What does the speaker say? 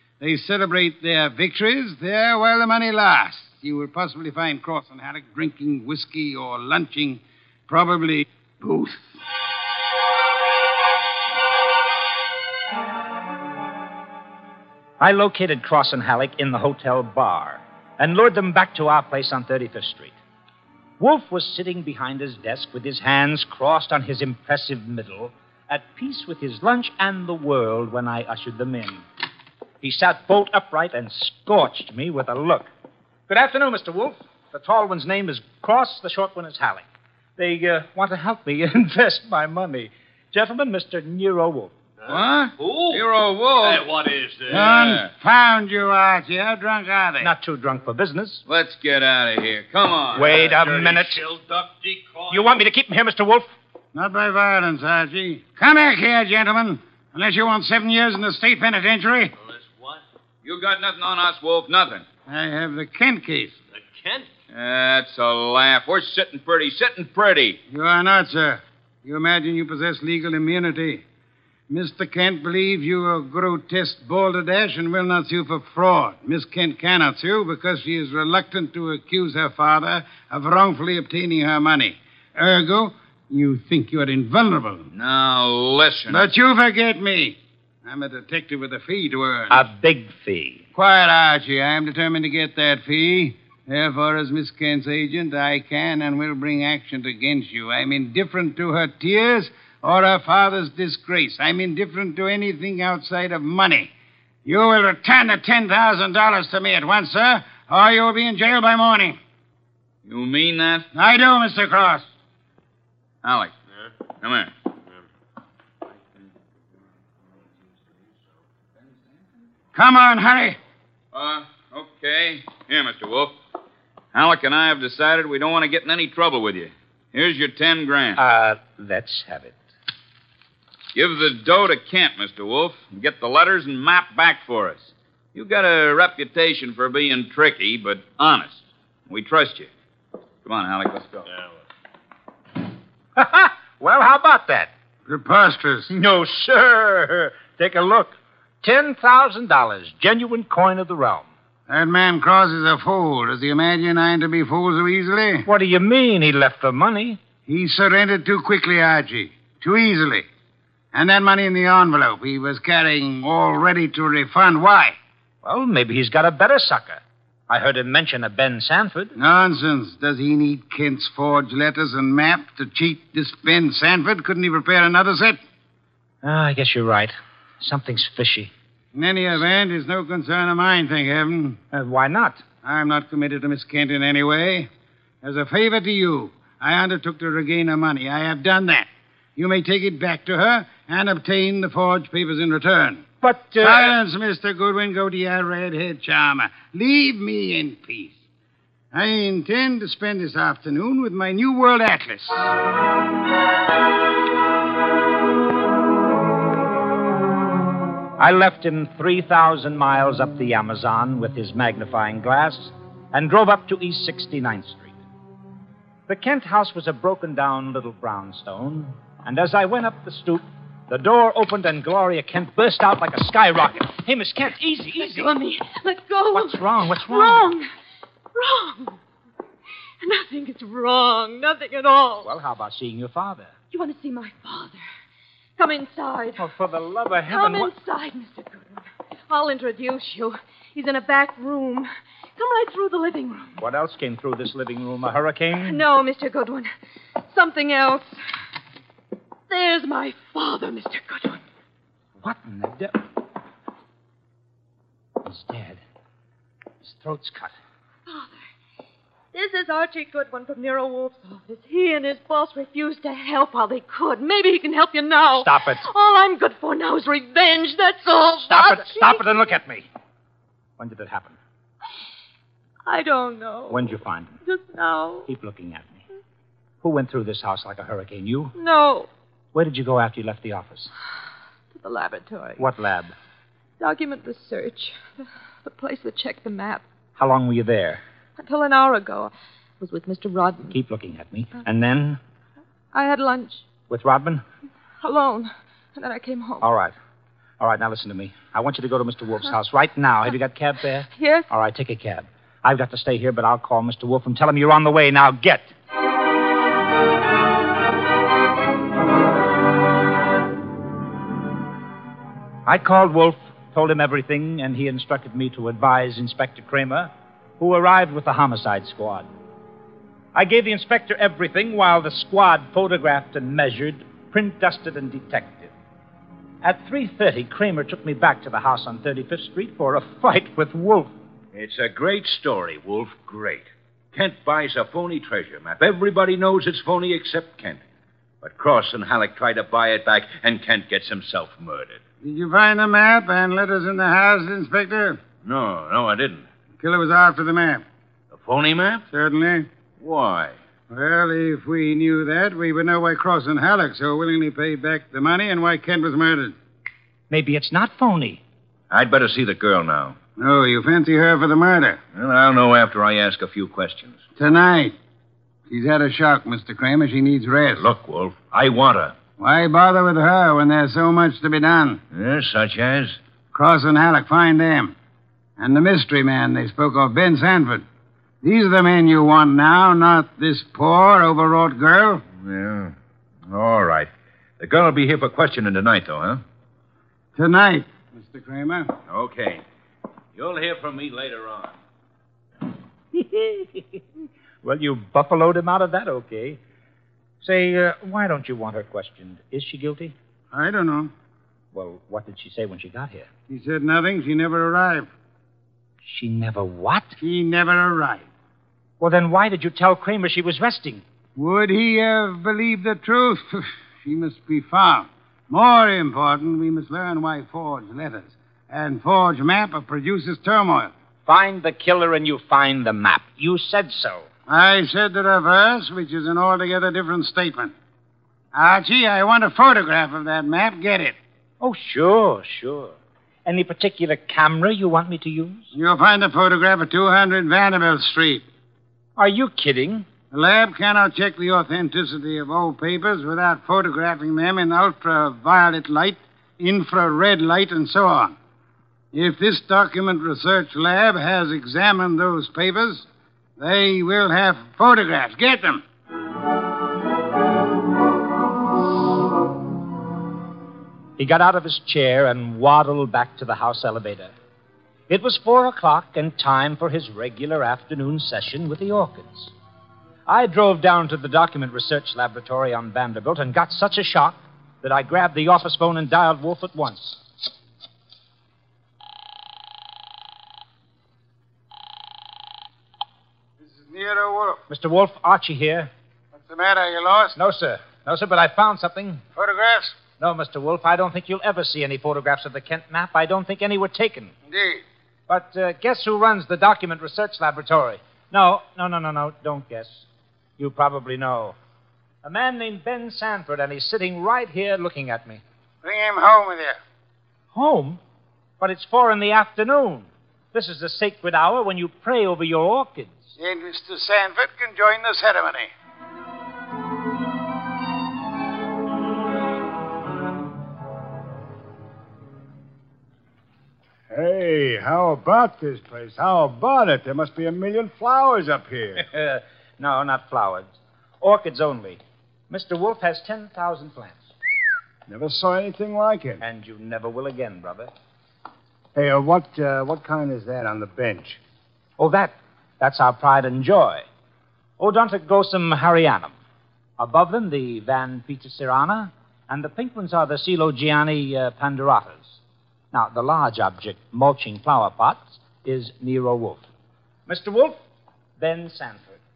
They celebrate their victories there while the money lasts. You will possibly find Cross and Halleck drinking whiskey or lunching, probably both. I located Cross and Halleck in the hotel bar and lured them back to our place on 35th Street. Wolf was sitting behind his desk with his hands crossed on his impressive middle, at peace with his lunch and the world when I ushered them in. He sat bolt upright and scorched me with a look. Good afternoon, Mr. Wolf. The tall one's name is Cross, the short one is Halleck. They uh, want to help me invest my money. Gentlemen, Mr. Nero Wolf. What? Uh, Who? You're a wolf. Hey, what is this? Confound you, Archie. How drunk are they? Not too drunk for business. Let's get out of here. Come on. Wait a minute. Chill duck decoy. You want me to keep him here, Mr. Wolf? Not by violence, Archie. Come back here, gentlemen. Unless you want seven years in the state penitentiary. Unless what? You got nothing on us, Wolf. Nothing. I have the Kent case. The Kent? That's a laugh. We're sitting pretty, sitting pretty. You are not, sir. You imagine you possess legal immunity. Mr. Kent believes you a grotesque balderdash and will not sue for fraud. Miss Kent cannot sue because she is reluctant to accuse her father of wrongfully obtaining her money. Ergo, you think you are invulnerable. Now listen. But you forget me. I'm a detective with a fee to earn. A big fee. Quiet, Archie. I am determined to get that fee. Therefore, as Miss Kent's agent, I can and will bring action against you. I'm indifferent to her tears or her father's disgrace. I'm indifferent to anything outside of money. You will return the $10,000 to me at once, sir, or you will be in jail by morning. You mean that? I do, Mr. Cross. Alec, come here. Come on, hurry. Uh, okay. Here, Mr. Wolf. Alec and I have decided we don't want to get in any trouble with you. Here's your ten grand. Uh, let's have it. Give the dough to Kent, Mr. Wolf, and get the letters and map back for us. You got a reputation for being tricky, but honest. We trust you. Come on, Alec, let's go. well, how about that? Preposterous. No, sir. Take a look. $10,000, genuine coin of the realm. That man crosses a fool. Does he imagine I am to be fooled so easily? What do you mean he left the money? He surrendered too quickly, Archie. Too easily. And that money in the envelope he was carrying all ready to refund. Why? Well, maybe he's got a better sucker. I heard him mention a Ben Sanford. Nonsense. Does he need Kent's forged letters and map to cheat this Ben Sanford? Couldn't he prepare another set? Ah, I guess you're right. Something's fishy. In any event, it's no concern of mine, thank heaven. Uh, why not? I'm not committed to Miss Kent in any way. As a favor to you, I undertook to regain her money. I have done that. You may take it back to her and obtain the forged papers in return. But, uh... Silence, Mr. Goodwin. Go to your red-haired charmer. Leave me in peace. I intend to spend this afternoon with my New World Atlas. I left him 3,000 miles up the Amazon with his magnifying glass and drove up to East 69th Street. The Kent house was a broken down little brownstone, and as I went up the stoop, the door opened and Gloria Kent burst out like a skyrocket. Hey, Miss Kent, easy, easy. Let go of me. Let go. What's wrong? What's wrong? Wrong. Wrong. Nothing is wrong. Nothing at all. Well, how about seeing your father? You want to see my father? Come inside. Oh, for the love of Come heaven. what- inside, Mr. Goodwin. I'll introduce you. He's in a back room. Come right through the living room. What else came through this living room? A hurricane? No, Mr. Goodwin. Something else. There's my father, Mr. Goodwin. What in the devil? He's dead. His throat's cut. This is Archie Goodwin from Nero Wolf's office. He and his boss refused to help while they could. Maybe he can help you now. Stop it. All I'm good for now is revenge. That's all. Stop it. Archie. Stop it and look at me. When did it happen? I don't know. When did you find him? Just now. Keep looking at me. Who went through this house like a hurricane? You? No. Where did you go after you left the office? To the laboratory. What lab? Document research. The- The place that checked the map. How long were you there? Until an hour ago, I was with Mr. Rodman. Keep looking at me. And then? I had lunch With Rodman? alone, and then I came home. All right. All right, now listen to me. I want you to go to Mr. Wolf's house right now. Have you got cab fare? Yes? All right, take a cab. I've got to stay here, but I'll call Mr. Wolf and tell him you're on the way. Now get. I called Wolf, told him everything, and he instructed me to advise Inspector Kramer, who arrived with the homicide squad. I gave the inspector everything while the squad photographed and measured, print dusted and detected. At 3:30, Kramer took me back to the house on 35th Street for a fight with Wolf. It's a great story, Wolf. Great. Kent buys a phony treasure map. Everybody knows it's phony except Kent. But Cross and Halleck try to buy it back, and Kent gets himself murdered. Did you find the map and letters in the house, Inspector? No, no, I didn't. The killer was after the map. The phony map? Certainly. Why? Well, if we knew that, we would know why Cross and Halleck so willingly paid back the money and why Kent was murdered. Maybe it's not phony. I'd better see the girl now. No, Oh, you fancy her for the murder. Well, I'll know after I ask a few questions. Tonight. She's had a shock, Mr. Kramer. She needs rest. Look, Wolf, I want her. Why bother with her when there's so much to be done? Eh, such as? Cross and Halleck, find them. And the mystery man they spoke of, Ben Sanford. These are the men you want now, not this poor, overwrought girl. Yeah. All right. The girl will be here for questioning tonight, though, huh? Tonight, Mr. Kramer. Okay. You'll hear from me later on. Well, you buffaloed him out of that, okay? Say, uh, why don't you want her questioned? Is she guilty? I don't know. Well, what did she say when she got here? She said nothing. She never arrived. She never what? She never arrived. Well, then why did you tell Kramer she was resting? Would he have believed the truth? she must be found. More important, we must learn why forged letters and forged map of produces turmoil. Find the killer and you find the map. You said so. I said the reverse, which is an altogether different statement. Archie, I want a photograph of that map. Get it. Oh, sure, sure. Any particular camera you want me to use? You'll find the photograph at 200 Vanderbilt Street. Are you kidding? The lab cannot check the authenticity of old papers without photographing them in ultraviolet light, infrared light, and so on. If this document research lab has examined those papers, they will have photographs. Get them. He got out of his chair and waddled back to the house elevator. It was four o'clock and time for his regular afternoon session with the orchids. I drove down to the document research laboratory on Vanderbilt and got such a shock that I grabbed the office phone and dialed Wolf at once. This is Nero Wolf. Mr. Wolf, Archie here. What's the matter? You lost? No, sir. No, sir, but I found something. Photographs? No, Mr. Wolf, I don't think you'll ever see any photographs of the Kent map. I don't think any were taken. Indeed. But uh, guess who runs the document research laboratory? No, no, no, no, no. Don't guess. You probably know. A man named Ben Sanford, and he's sitting right here looking at me. Bring him home with you. Home? But it's four in the afternoon. This is the sacred hour when you pray over your orchids. Then Mr. Sanford can join the ceremony. Hey, how about this place? How about it? There must be a million flowers up here. no, not flowers. Orchids only. Mr. Wolf has 10,000 plants. Never saw anything like it. And you never will again, brother. Hey, uh, what uh, what kind is that on the bench? Oh, that. That's our pride and joy. Oh, Odontoglossum harrianum. Above them, the Van Petersirana, and the pink ones are the Celogiani uh, panderatas. Now, the large object, mulching flower pots, is Nero Wolf. Mr. Wolf, Ben Sanford.